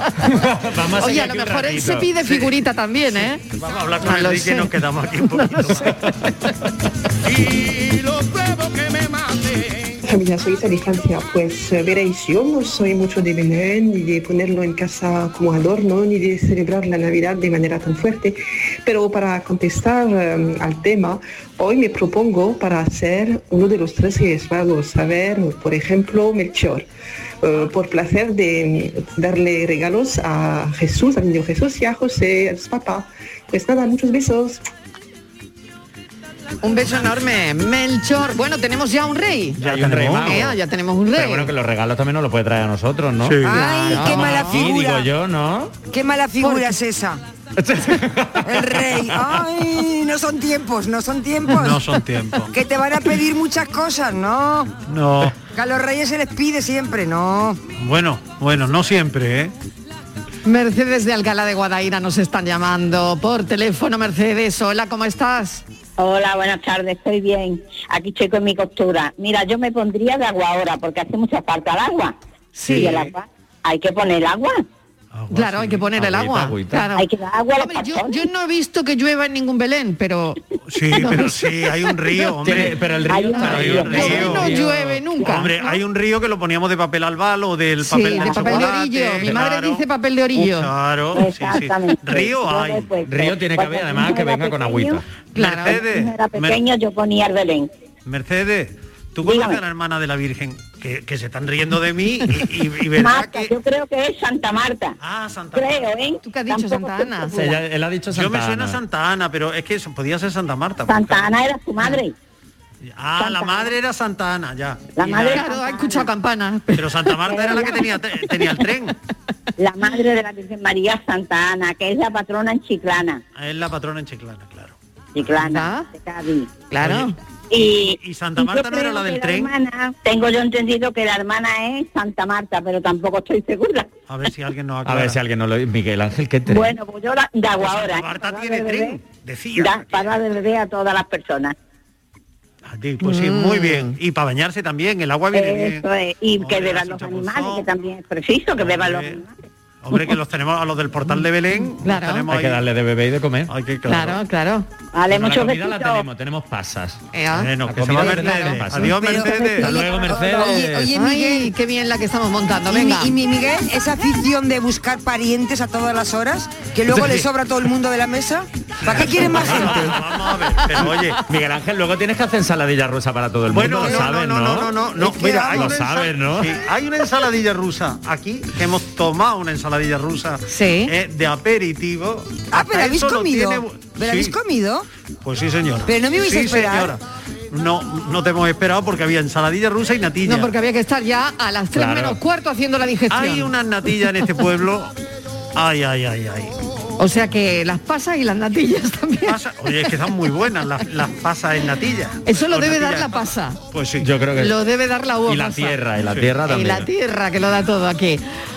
vamos Oye, a seguir lo aquí un mejor él se ratito. pide Sí. figurita también, ¿eh? Vamos a hablar No con lo Enrique sé. y nos quedamos aquí un poquito. más. Y lo pruebo que me mate. familia suiza de Francia, pues eh, veréis, yo no soy mucho de Belén, ni de ponerlo en casa como adorno, ni de celebrar la Navidad de manera tan fuerte, pero para contestar eh, al tema, hoy me propongo para hacer uno de los tres magos, a ver, por ejemplo, Melchor. Eh, por placer de mm, darle regalos a Jesús, al niño Jesús y a José, a su papá. Pues nada, muchos besos. Un beso enorme, Melchor. Bueno, tenemos ya un rey. Ya hay un rey mago. Eh, ya tenemos un Pero rey. bueno, que los regalos también nos los puede traer a nosotros, ¿no? Sí. Ay, Ah, Claro, qué mala aquí, figura. digo yo, ¿no? Qué mala figura es esa. El rey. Ay, no son tiempos, no son Pues tiempos. No son tiempos. Que te van a pedir muchas cosas, ¿no? No. Que a los reyes se les pide siempre, ¿no? Bueno, bueno, no siempre, ¿eh? Mercedes de Alcalá de Guadaira nos están llamando por teléfono. Mercedes, hola, ¿cómo estás? Hola, buenas tardes, estoy bien. Aquí estoy con mi costura. Mira, yo me pondría de agua ahora porque hace mucha falta el agua. Sí. Y el agua, hay que poner agua. claro, hay que poner el Agüita, agua. agüita. Claro. Hay que dar agua a ¿eh? los Hombre, yo, yo no he visto que llueva en ningún Belén, pero... Sí, pero sí, hay un río, hombre. Tiene- pero el hay río- un pero hay río. un río. No llueve nunca, Hombre, hay un río que lo poníamos de papel albal o del Sí, de papel papel de chocolate, orillo. Mi madre claro. dice papel de orillo. Claro, sí, sí. Pues Río hay. Río tiene que haber, además, que venga con agüita. Claro. Mercedes, Cuando era Mer- pequeño yo ponía el Belén. Mercedes, tú conoces a la hermana de la Virgen, que, que se están riendo de mí y, y- y verdad Marta, yo creo que es Santa Marta. Ah, Santa Creo, ¿eh? ¿Tú qué has dicho, Santa Ana? Sí, ya- él ha dicho Santa Yo me suena Ana. Santa Ana, pero es que eso podía ser Santa Marta. Santa Ana era su madre. Ah, la madre era Santa Ana, ya. Y Claro, ha escuchado campana. Pero Santa Marta era la que tenía, te- tenía el tren. La madre de la Virgen María Santa Ana, que es la patrona en Chiclana. Es la patrona en Chiclana, claro. Chiclana, de Cádiz. Claro. Y, ¿Y Santa Marta yo no era creo la del que tren? hermana- tengo yo entendido que la hermana es Santa Marta, pero tampoco estoy segura. A ver si alguien nos A ver si alguien no lo Miguel Ángel, ¿qué tren? Bueno, pues yo la, de agua Santa ahora. Marta para tiene dar de tren, beber, decía. da- para dar de beber a todas las personas. Sí, Pues sí, Mm. muy bien. Y para bañarse también, el agua viene Pues bien. Eh, eh, Eso es, Y que beban los animales, que también es preciso Pues que beban los eh, animales. Hombre, que los tenemos a los del portal de Belén. Claro. Hay que darle de beber y de comer. Hay que, Claro, claro. Vale, Bueno, Pues muchos la comida la besitos. tenemos, tenemos pasas. Ea. Bueno, que se va Mercedes. Adiós, Mercedes. Hasta luego, Mercedes. oye, Ay, qué bien la que estamos montando, Y mi- venga. Y mi Miguel, esa afición de buscar parientes a todas las horas, que luego Sí. le sobra a todo el mundo de la mesa. ¿Para qué quieren más gente? Pero oye, Miguel Ángel, luego tienes que hacer ensaladilla rusa para todo el mundo. Bueno, lo no, no, sabes, no, no, no, no, no, mira, hay lo una ensa- sabes, ¿no? Sí, hay una ensaladilla rusa aquí, que hemos tomado una ensaladilla rusa eh, de aperitivo. Ah, pero Hasta habéis eso no comido. tiene bu- ¿Pero habéis Sí, comido? Pues sí, señora. Pero no me vais a Sí, esperar. señora. No, no te hemos esperado porque había ensaladilla rusa y natilla. No, porque había que estar ya a las 3 Claro. menos cuarto haciendo la digestión. Hay unas natillas en este pueblo. Ay, ay, ay, ay. O sea que las pasas y las natillas también. Oye, es que están muy buenas las, las pasas en natilla. Eso lo O debe dar natilla- la pasa. Pues sí. Yo creo que Lo debe dar la uva. Y la pasa. tierra, y la tierra Y también. la tierra, que lo da todo aquí.